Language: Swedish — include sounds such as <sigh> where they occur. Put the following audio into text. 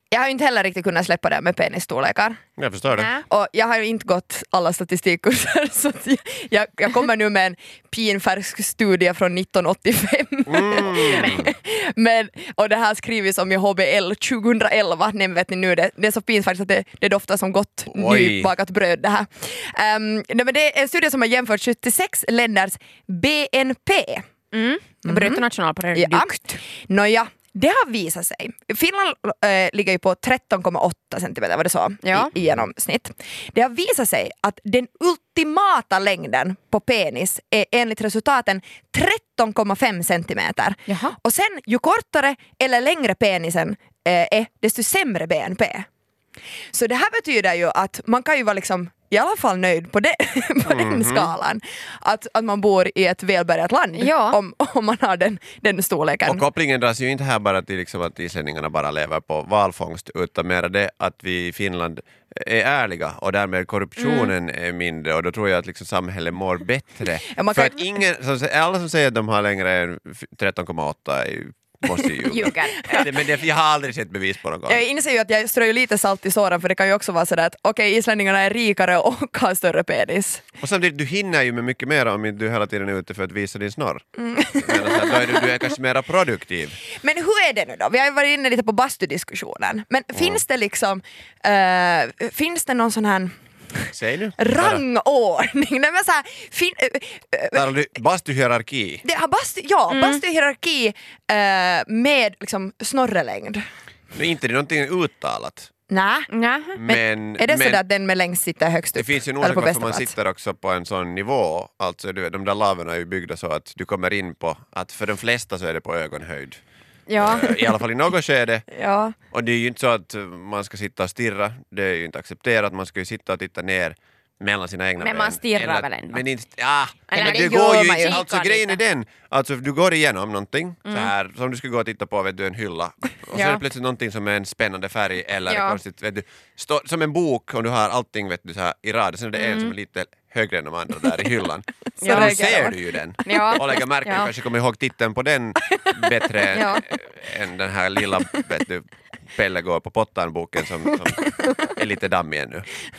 Jag har ju inte heller riktigt kunnat släppa det här med penisstorlekar. Jag förstår det. Nej. Och jag har ju inte gått alla statistikkurser <laughs> så att jag- jag, jag kommer nu med en pinfärsk studie från 1985. <laughs> Men, och det här skrivs om i HBL 2011, nej men vet ni nu, det, det är så pinfärskt att det, det doftar som gott Oj. nybakat bröd det här. Ehm, nej men det är en studie som har jämfört 76 länders BNP. Mm. Bruttonationalprodukt. Ja. Nåja, det har visat sig. Finland eh, ligger ju på 13,8 centimeter, var det så? Ja. I, I genomsnitt. Det har visat sig att den ultimata längden på penis är enligt resultaten 13,5 centimeter. Jaha. Och sen, ju kortare eller längre penisen eh, är, desto sämre BNP. Så det här betyder ju att man kan ju vara liksom i alla fall nöjd på, det, <laughs> på den Mhm. skalan. Att, att man bor i ett välbärgat land Ja. om, <laughs> om man har den, den storleken. Och kopplingen dras ju inte här bara till liksom att islänningarna bara lever på valfångst utan mer det att vi i Finland är ärliga och därmed korruptionen är mindre och då tror jag att liksom samhället mår bättre. Mm. Ja, man För kan- att ingen, som- alla som säger att de har längre än f- 13,8 är ju- måste <laughs> ju ljuga. Ljuger. Det- Men det, jag har aldrig sett bevis på något. Jag inser ju att jag strör ju lite salt i såren för det kan ju också vara sådär att okej islänningarna är rikare och <laughs> har större penis. Och samtidigt, du hinner ju med mycket mer om inte du hela tiden är ute för att visa din snorr. Mm. Jag menar så här, Då är du, du är kanske mera produktiv. Men hur är det nu då? Vi har ju varit inne lite på bastudiskussionen. Men finns det liksom, eh, finns det någon sån här Säg nu. rangordning? Nej, men så här, fin, eh, eh, Där har du bastuhierarki. det har bastu, ja, Mm. bastuhierarki eh, med liksom snorrelängd. Men inte det är någonting uttalat. Nej. Jaha. Men, Är det men sådär att den med längst sitter högst upp? det finns ju en Eller orsak på varför bästa man plats? sitter också på en sån nivå. Alltså du vet, de där laverna är ju byggda så att du kommer in på att för de flesta så är det på ögonhöjd. Ja. Eh, I alla fall i något skede. Ja. Och det är ju inte så att eh, man ska sitta och stirra. Det är ju inte accepterat. Man ska ju sitta och titta ner mellan sina egna Men ben. man stirrar Eller- väl ändå? Men, inte, ja, Eller men det det gör går ju man ju. inte. Alltså Kikar grejen är lite. den. Alltså du går igenom någonting så här som du skulle gå och titta på vet du, en hylla. Och så Ja. är det plötsligt någonting som är en spännande färg eller Ja. konstigt. Vet du, stå, som en bok och du har allting vet du, så här, i rad. Sen är det Mm. en som är lite högre än de andra där i <laughs> hyllan. Så Ja. då reagerar ser man. du ju den. Ja. Och lägger märke, Ja. kanske kommer ihåg titeln på den bättre än, <laughs> Ja. än den här lilla vet du, Pelle går på pottan-boken som, som är lite dammig ännu.